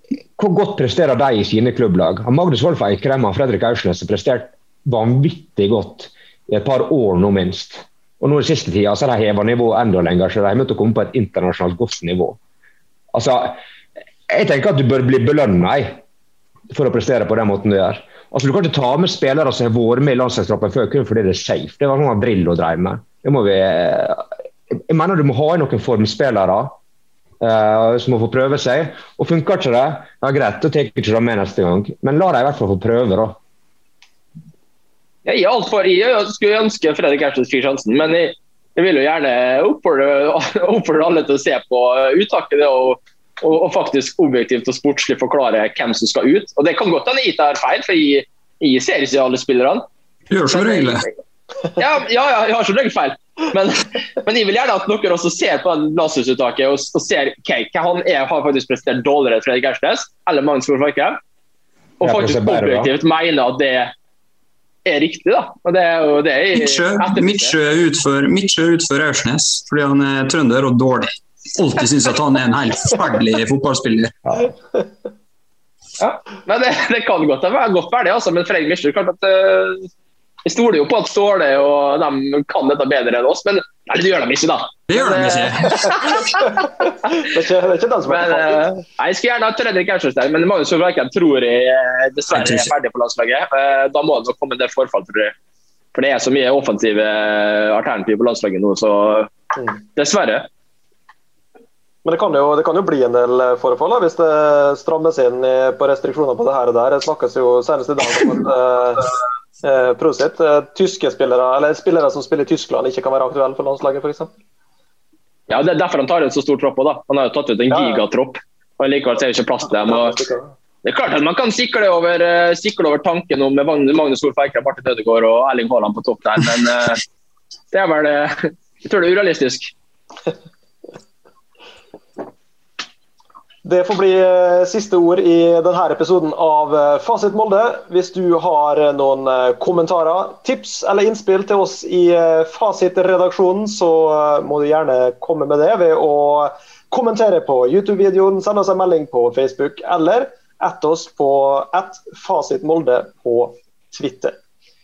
Hvor godt presterer de i sine klubblag? Magnus Wolff Eikrem og Fredrik Aursnes har prestert vanvittig godt i et par år nå, minst. Og nå i siste tida så har de heva nivået enda lenger, så de har å komme på et internasjonalt godt nivå. Altså, jeg tenker at du bør bli belønna for å prestere på den måten du gjør. Altså, Du kan ikke ta med spillere som har vært med i landslagstroppen før kun fordi det er safe. Det var noe Drillo drev med. Vi, jeg mener du må ha inn noen formspillere uh, som må få prøve seg. Og Funker ikke det, ja greit, da tar ikke det med neste gang. Men la dem i hvert fall få prøve. da. Jeg gir alt for, jeg skulle ønske Fredrik Erstens fikk sjansen, men jeg, jeg vil jo gjerne oppfordre, oppfordre alle til å se på uttaket det, og, og, og faktisk objektivt og sportslig forklare hvem som skal ut. Og Det kan godt hende jeg tar feil, for jeg, jeg ser ikke alle spillerne. Du gjør som regel det. Ja, ja, ja, jeg har som regel feil. Men, men jeg vil gjerne at noen også ser på landslagsuttaket og, og ser okay, hva han er, har faktisk prestert dårligere enn Fredrik Ersnes eller Magnus Eikrem. Og faktisk objektivt mener at det er riktig. da. Og det er jo det jeg Midtsjø utfører er er Aursnes fordi han er trønder og dårlig. Alltid syns at han er en helt forferdelig fotballspiller. Ja, men det, det kan godt være godt være det, altså. Men Fredrik Mischer, klart at eh, Jeg stoler jo på at Ståle og de kan dette bedre enn oss, men nei, det gjør de ikke, da. Det gjør de Men, ikke. Det er ikke, det er ikke den som er Men, eh, nei, jeg skulle gjerne hatt Fredrik Aursnes men Magnus Solveig tror jeg eh, Jeg dessverre er ferdig på landslaget. Eh, Da må det nok komme en del forfall, tror jeg. For det er så mye offensive alternativer alternativ på landslaget nå, så Mm. dessverre. Men det kan, jo, det kan jo bli en del eh, forfall da, hvis det strammes inn på restriksjoner på det her og der. Det snakkes jo senest i dag om at eh, eh, Prosit, eh, tyske spillere, eller spillere som spiller i Tyskland, ikke kan være aktuelle for landslaget, f.eks. Ja, Det er derfor han tar ut så stor tropp. også, da. Han har jo tatt ut en Ja, gigatropp, og likevel er det ikke plass til dem. og Det er klart at Man kan sikle over, sikle over tanken om Magnus Wolff Martin Ødegaard og Erling Haaland på topp der, men det er vel Jeg tror det er urealistisk. Det får bli eh, siste ord i denne episoden av eh, Fasit Molde. Hvis du har eh, noen kommentarer, tips eller innspill til oss i Fasit-redaksjonen, så må du gjerne komme med det ved å kommentere på YouTube-videoen, sende oss en melding på Facebook, eller ett oss på ett Fasit Molde på Twitter.